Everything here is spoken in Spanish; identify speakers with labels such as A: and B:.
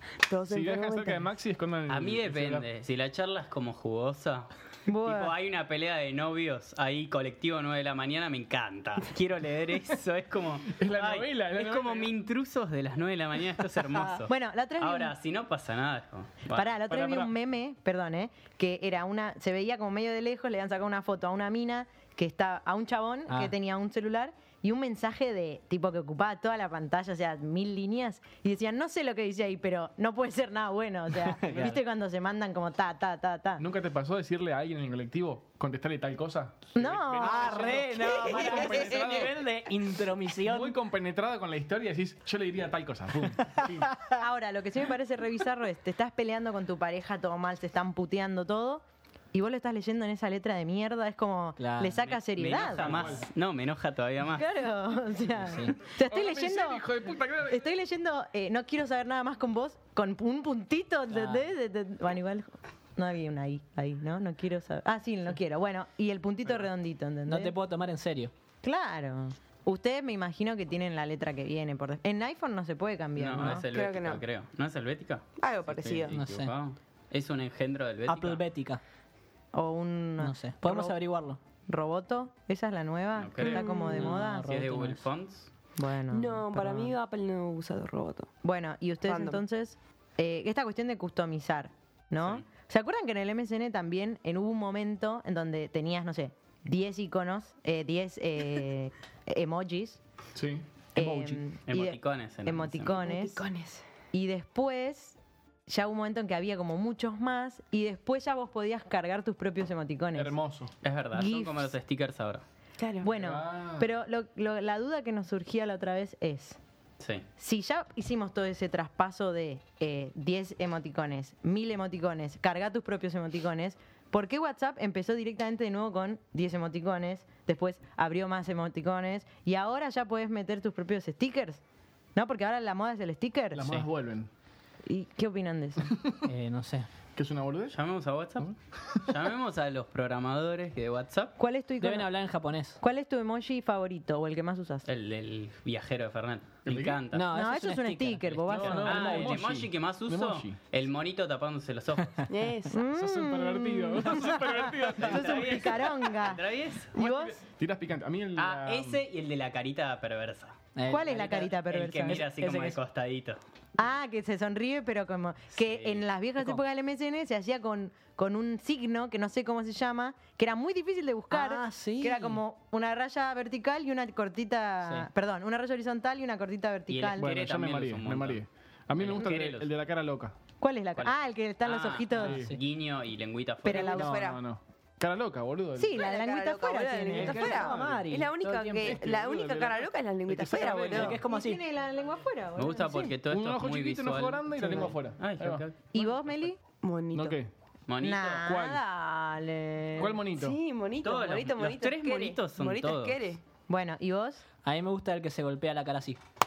A: Todos
B: si viajan cerca
A: enfermos
B: de
A: mentales.
B: Maxi, escondan el
C: A mí
B: el celular.
C: depende. Si la charla es como jugosa,
D: Buah.
C: tipo hay una pelea de novios ahí, colectivo 9 de la mañana, me encanta. Quiero leer eso. Es como.
B: Es la novela, es la
C: es
B: novela.
C: como mi intrusos de las 9 de la mañana. Esto es hermoso.
D: Bueno, la otra vez vi
C: Ahora,
D: un-
C: si no pasa nada, es como. bueno.
D: Pará, la otra
B: Pará,
D: vez vi
B: pará.
D: un meme, perdón, ¿eh? Que era una. Se veía como medio de lejos, le habían sacado una foto a una mina que está. a un chabón
E: Ah.
D: que tenía un celular y un mensaje de tipo que ocupaba toda la pantalla, o sea, mil líneas. Y decían, no sé lo que dice ahí, pero no puede ser nada bueno. O sea, ¿viste cuando se mandan como ta, ta, ta, ta?
B: ¿Nunca te pasó decirle a alguien en el colectivo, contestarle tal cosa?
D: No.
E: Ah, re, no, para, ese es el
B: Compenetrado.
E: nivel de intromisión.
B: Muy compenetrada con la historia, decís, yo le diría tal cosa. pum. Sí.
D: Ahora, lo que sí me parece revisarlo es, te estás peleando con tu pareja, todo mal, se están puteando todo, y vos lo estás leyendo en esa letra de mierda, es como,
E: Claro,
D: le saca
C: Me- Me
D: seriedad.
C: enoja más. No, me enoja todavía más.
D: Claro, o sea, o sea, estoy
B: Ahora Oh, me
D: leyendo,
B: dicen, hijo de puta, claro.
D: estoy leyendo, eh, no quiero saber nada más con vos, con un puntito, ¿entendés? De- de- bueno, igual no había una ahí, ahí, ¿no? No quiero saber. Ah, sí, no quiero. Bueno, y el puntito redondito, ¿entendés?
E: No te puedo tomar en serio.
D: Claro. Ustedes me imagino que tienen la letra que viene. Por... de- En iPhone no se puede cambiar,
C: No,
D: ¿no?
C: es
A: el-
C: helvética,
A: Creo que
C: creo,
A: no.
C: ¿No es helvética?
A: Algo parecido.
C: Estoy
E: No sé.
C: equivocado. ¿Es un engendro del Bética?
E: Apple Bética.
D: O un...
E: No sé. Podemos
D: ro-
E: averiguarlo.
D: ¿Roboto? ¿Esa es la nueva?
C: No
D: que
C: creo.
D: ¿Está como de
E: No,
D: moda?
C: Si es de
E: Robotina
C: Google
E: es.
C: Fonts.
D: Bueno.
A: No, para
D: perdón.
A: mí Apple no usa roboto.
D: Bueno, y ustedes
A: Random.
D: entonces, eh, esta cuestión de customizar, ¿no?
C: Sí.
D: ¿Se acuerdan que en el MSN también en, hubo un momento en donde tenías, no sé, 10 iconos, eh, 10 eh, emojis?
B: Sí.
D: eh, y de-
C: Emoticones. en el
D: emoticones. Y después, ya hubo un momento en que había como muchos más, y después ya vos podías cargar tus propios emoticones.
B: Hermoso.
C: Es verdad, son
D: GIFs.
C: como los stickers ahora.
A: Claro.
D: Bueno,
B: Ah.
D: pero lo- lo- la duda que nos surgía la otra vez es,
C: Sí.
D: si ya hicimos todo ese traspaso de eh, 10 emoticones, 1000 emoticones, carga tus propios emoticones, ¿por qué WhatsApp empezó directamente de nuevo con 10 emoticones, después abrió más emoticones y ahora ya puedes meter tus propios stickers? No, porque ahora la moda es el sticker.
B: Las
C: Sí.
B: modas vuelven.
D: ¿Y qué opinan de eso?
E: Eh, no sé.
B: ¿Qué es una boludez?
C: Llamemos a WhatsApp. Llamemos a los programadores de WhatsApp.
D: ¿Cuál es tu icono-
E: Deben hablar en japonés.
D: ¿Cuál es tu emoji favorito o el que más usas?
C: El del viajero de Fernet. Me
B: ¿El de qué?
C: encanta.
E: No,
D: No,
E: eso es un sticker.
D: bobazo.
B: No, no, el
C: ah, el emoji.
B: emoji
C: que más uso.
B: Emoji.
C: El monito tapándose los ojos.
A: Es.
B: Sos un pervertido. Sos un pervertido.
D: Mm. Sos un picaronga.
C: ¿Travieso?
D: ¿Y vos?
B: Tiras picante. A mí el.
C: Ah,
B: la-
C: ese y el de la carita perversa.
E: Eh,
D: ¿Cuál es la carita
C: El que
D: perversa?
C: mira así
E: Ese
C: como
E: que
C: de
E: es-
C: costadito.
D: Ah, que se sonríe, pero como que
C: Sí.
D: en las viejas
E: ¿Cómo?
D: épocas del MSN se hacía con, con un signo que no sé cómo se llama, que era muy difícil de buscar,
E: Ah, sí.
D: que era como una raya vertical y una cortita,
C: Sí.
D: perdón, una raya horizontal y una cortita vertical.
C: esqueleto.
B: Bueno, ya me
C: también
B: mareé,
C: usa un
B: me
C: montón.
B: mareé. A mí
C: El
B: me gusta el de,
C: esqueleto.
B: el de la cara loca.
D: ¿Cuál es la?
C: ¿Cuál?
D: Ah, el que están los
C: Ah,
D: ojitos.
C: ah, sí. Guiño y lengüita
D: Pero
C: fuera.
D: la
A: No, fuera.
B: No, no. Cara loca, boludo.
D: Sí, la de la
A: cara
D: lengüita
A: loca,
D: afuera
A: boludo, la
D: tiene.
A: lengüita
E: El que
A: afuera.
E: saca Mari,
A: Es la
E: todo el
A: única
E: tiempo.
A: que
B: Este,
A: la
B: boludo,
A: única
B: de
A: cara
B: la-
A: loca es la lengüita
B: el que saca
A: afuera,
B: la lengua.
A: boludo.
E: Que es como
D: Y
E: así.
D: Tiene la lengua afuera,
C: Me
D: boludo.
C: gusta porque todo
B: Un
C: esto
B: ojo
C: es muy
B: chiquito, un
C: visual.
B: ojo grande y la lengua afuera.
C: Ay,
B: Ahí va.
C: ok.
D: ¿Y vos, Meli?
A: Monito.
B: ¿No qué?
C: Monito.
D: Nah,
B: ¿Cuál?
D: dale.
B: ¿Cuál monito?
A: Sí, monito,
C: Todos los-
A: monito,
C: los
A: monito.
C: tres
A: es Kere.
C: monitos son
A: Monito es
C: todos.
A: Kere.
D: Bueno, ¿y vos?
E: A mí me gusta el que se golpea la cara así.